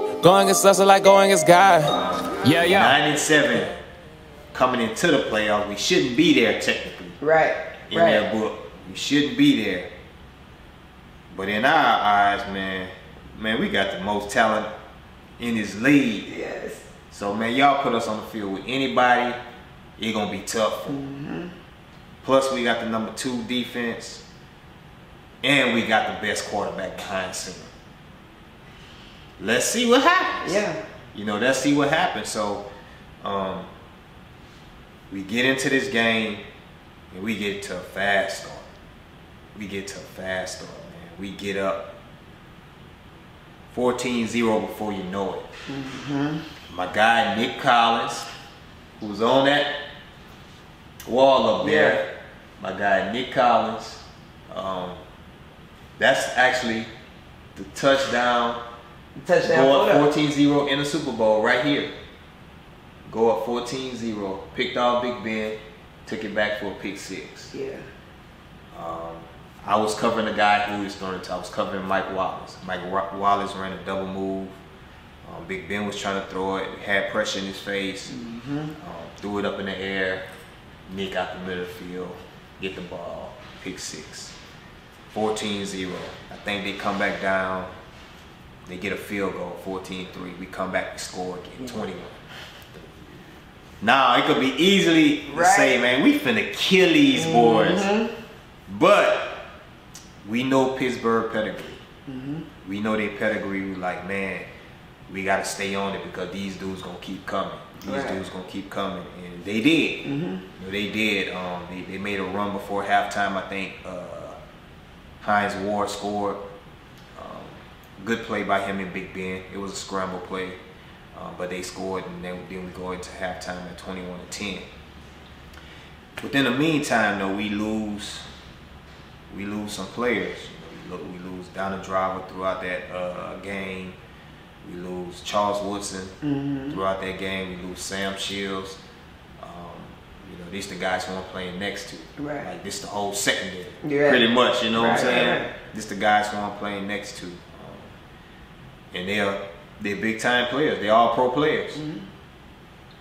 Going against us like going against God. Yeah, yeah. Nine and seven coming into the playoffs. We shouldn't be there technically. Right. In right. their book. We shouldn't be there. But in our eyes, man, man, we got the most talent in this league. Yes. So man, y'all put us on the field with anybody, it's gonna be tough. Mm-hmm. Plus, we got the number two defense, and we got the best quarterback behind center. Let's see what happens. Yeah. You know, let's see what happens. So, um, we get into this game, and we get to a fast start. We get to a fast start, man. We get up 14-0 before you know it. Mm-hmm. My guy Nick Collins, who's on that wall up there. My guy Nick Collins. Um, that's actually the touchdown. Touchdown. Go up 14-0 in the Super Bowl right here. Go up 14-0. Picked off Big Ben. Took it back for a pick six. Yeah. Um, I was covering the guy who was throwing it to. I was covering Mike Wallace. Mike Wallace ran a double move. Um, Big Ben was trying to throw it. Had pressure in his face. Mm-hmm. Um, threw it up in the air. Nick out the middle of the field. Get the ball. Pick six. 14-0. I think they come back down. They get a field goal. 14-3. We come back and score again. 21. Now it could be easily Right. say, man, we finna kill these boys. Mhm. But we know Pittsburgh pedigree. Mm-hmm. We know their pedigree. We like, man, we gotta stay on it because these dudes gonna keep coming. These Right. dudes gonna keep coming, and they did. Mm-hmm. They did. Um, they, they made a run before halftime. I think uh, Hines Ward scored. Good play by him and Big Ben. It was a scramble play, um, but they scored, and then, then we go into halftime at 21 to 10. Within the meantime, though, we lose. We lose some players. You know, we, lo- we lose Donald Driver throughout that uh, game. We lose Charles Woodson Mm-hmm. throughout that game. We lose Sam Shields. Um, you know, these the guys who I'm playing next to. Right. Like this the whole secondary. Yeah. Pretty much, you know what I'm saying? right, right. This the guys who I'm playing next to. And they're they're big time players. They're all pro players. Mm-hmm.